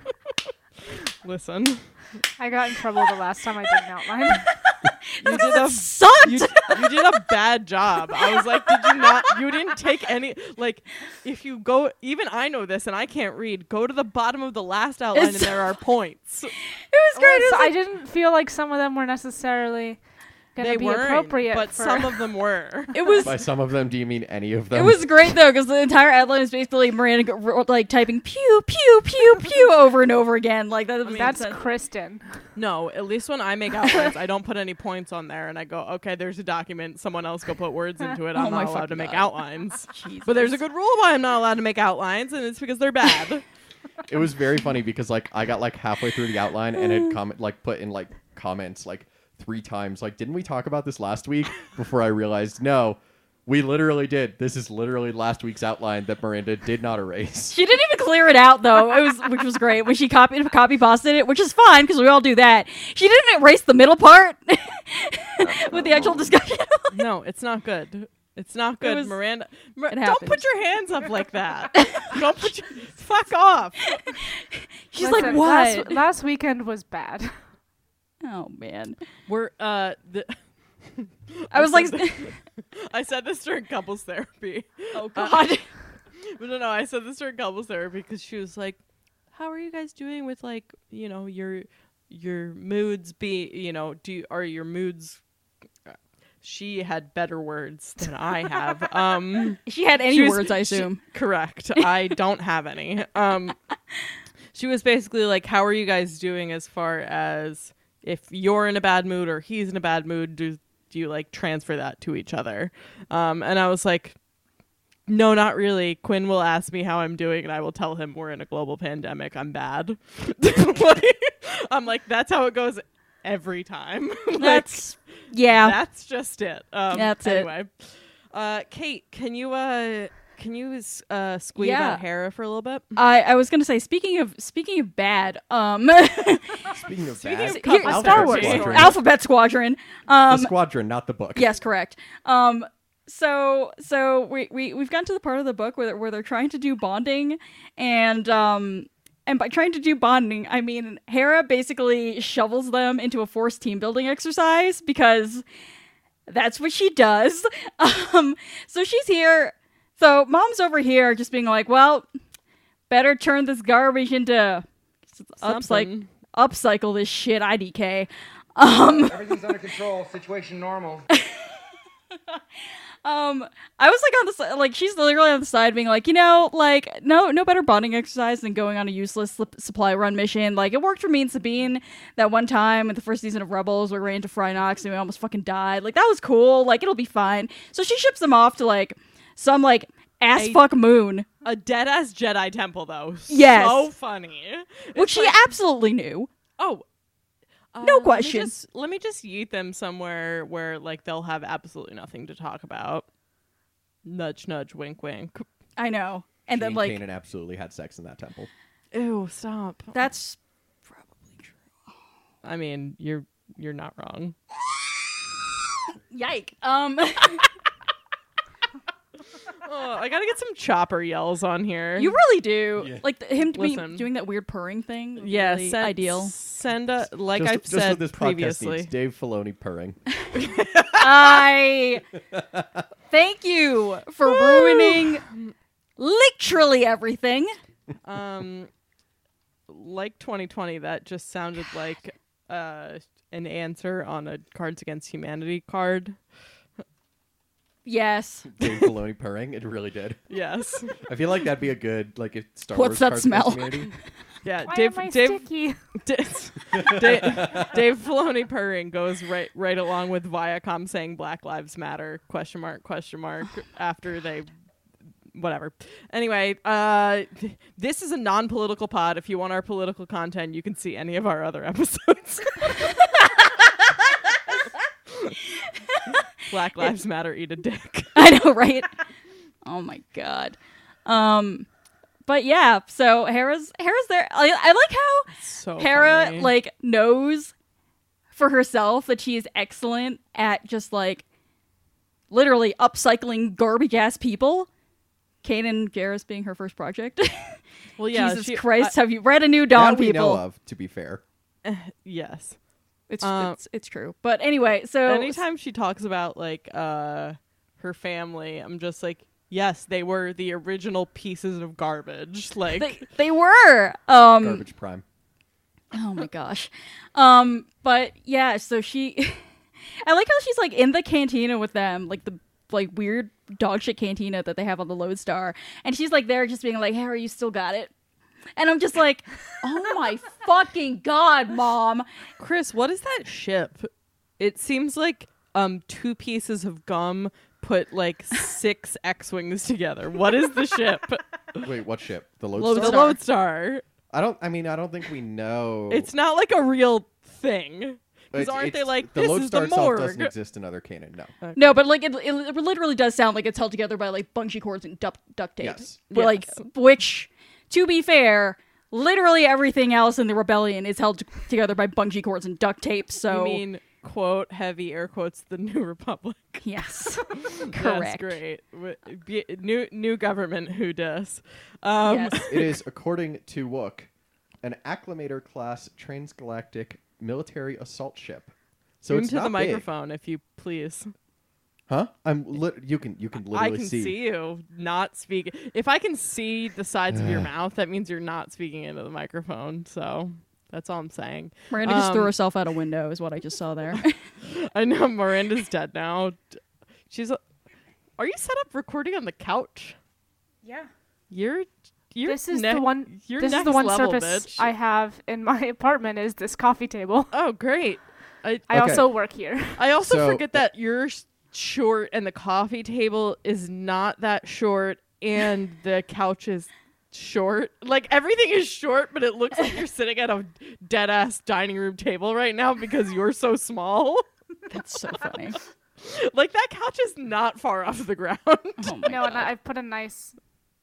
listen, I got in trouble the last time I did an outline. You did a Sucked. you, you did a bad job. I was like, did you not? You didn't take any. Like, if you go, even I know this, and I can't read. Go to the bottom of the last outline, and there are points. it was great. It was I didn't feel like some of them were necessarily going They to be weren't, appropriate. but for- some of them were. it was By some of them, do you mean any of them? It was great though because the entire outline is basically Miranda like typing pew pew pew pew over and over again. Like that. was That's sense. Kristen. No, at least when I make outlines, I don't put any points on there, and I go, okay, there's a document. Someone else go put words into it. I'm Oh not allowed to make God. outlines. Jesus. But there's a good rule why I'm not allowed to make outlines, and it's because they're bad. it was very funny because like I got like halfway through the outline and it comment like put in like comments like three times like didn't we talk about this last week before I realized no we literally did this is literally last week's outline that Miranda did not erase She didn't even clear it out though. It was which was great when she copied copy pasted it, which is fine because we all do that. She didn't erase the middle part with the actual discussion. no, it's not good. It's not good, was- Miranda. Mir- it don't put your hands up like that. don't put your fuck off. She's Listen, like, what? Last, last weekend was bad. Oh man. We're uh. The I was like, this- I said this during couples therapy. oh Uh, god. But no, no, I said this during couples therapy because she was like, "How are you guys doing with like, you know, your your moods? Be you know, do you, are your moods?" She had better words than I have. Um, she had any she was- words, I she- assume. correct. I don't have any. Um, she was basically like, "How are you guys doing as far as if you're in a bad mood or he's in a bad mood? Do do you like transfer that to each other?" Um, and I was like, "No, not really. Quinn will ask me how I'm doing, and I will tell him we're in a global pandemic. I'm bad." Like, I'm like, "That's how it goes." Every time. Like, That's yeah. that's just it. Um, That's it. anyway. Uh, Kate, can you uh, can you s- uh, squeeze Yeah. about Hera for a little bit? I, I was gonna say speaking of speaking of bad, um, speaking of Speaking bad of couple Alphabet Star Wars Squadron. Alphabet Squadron. the Um, squadron not the book Yes, correct. Um, so so we we we've gotten to the part of the book where they're, where they're trying to do bonding, and um, and by trying to do bonding, I mean Hera basically shovels them into a forced team building exercise because that's what she does. Um, so she's here. So mom's over here just being like, well, better turn this garbage into upcycle upcycle this shit IDK. Um. Everything's under control. Situation normal. Um, I was like on the side, like she's literally on the side, being like, you know, like no, no better bonding exercise than going on a useless slip- supply run mission. Like it worked for me and Sabine that one time in the first season of Rebels, where we ran into Fyrnocks and we almost fucking died. Like that was cool. Like it'll be fine. So she ships them off to like some like ass A- fuck moon, A dead ass Jedi temple, though. Yes. So funny. which It's she absolutely knew. oh. Uh, No let me just- Let me, just, yeet them somewhere where like they'll have absolutely nothing to talk about. Nudge, nudge, wink, wink. I know, and She then like Kanan absolutely had sex in that temple Ew, stop. that's probably true. I mean, you're you're not wrong. Yike. Um. Oh, I gotta get some chopper yells on here. You really do. Yeah. Like the, him be Listen. doing that weird purring thing. was yeah, really send, ideal. Send a like just, I've just what said this podcast previously. needs Dave Filoni purring I thank you for ruining literally everything. Um, like 2020, that just sounded like uh an answer on a Cards Against Humanity card. Yes. Dave Filoni purring. It really did. Yes. I feel like that'd be a good like if Star What's Wars that Cards Against smell? Humanity. Yeah, Why Dave am I Dave sticky? Dave, Dave, Dave Filoni purring goes right right along with Viacom saying Black Lives Matter question mark question mark after they whatever. Anyway, uh th- this is a non-political pod. If you want our political content, you can see any of our other episodes. Black Lives Matter, eat a dick. I know, right? oh my god. Um, but yeah. So Hera's Hera's there. I, I like how So Hera funny. like knows for herself that she is excellent at just like literally upcycling garbage ass people. Kanan Jarrus being her first project. well, yeah, Jesus she- Christ, have you read a new Dawn that we people? know of. To be fair, I- yes. It's, Um, it's it's true. But anyway, so anytime she talks about like uh her family i'm just like yes they were the original pieces of garbage like they they were um garbage prime. Oh my gosh. Um, but yeah, so she I like how she's like in the cantina with them, like the like weird dog shit cantina that they have on the Lodestar. And she's like there just being like, Harry, you still got it. And I'm just like, oh my fucking god, mom. chris what is that ship it seems like um two pieces of gum put like six x-wings together what is the ship Wait, what ship? The Lodestar. Lodestar. the lodestar I don't. I mean, I don't think we know. it's not like a real thing because aren't they like the this Lodestar is the itself doesn't exist in other canon? No. No, but like it, it, it literally does sound like it's held together by like bungee cords and duct, duct tape. Yes. But, Like which to be fair, literally everything else in the rebellion is held t- together by bungee cords and duct tape. So you mean quote heavy air quotes the new republic yes. That's Correct. great. Be- New new government who does. Um, yes. it is, according to Wook, an acclamator class transgalactic military assault ship. So it's into not the big. microphone, if you please. Huh? I'm. Li- you can. You can literally see. I can see. see. you not speak. If I can see the sides of your mouth, that means you're not speaking into the microphone. So that's all I'm saying. Miranda just threw Um, herself out a window, is what I just saw there. I know Miranda's dead now. She's. A, are you set up recording on the couch? Yeah. You're. You're This is ne- the one. You're this is the one level, surface bitch. I have in my apartment. Is this coffee table? Oh, great. I I Okay. also work here. I also So- forget that you're s- short and the coffee table is not that short and the couch is short. Like everything is short, but it looks like you're sitting at a dead ass dining room table right now because you're so small. That's so funny. like that couch is not far off the ground. Oh no, and God. I- I've put a nice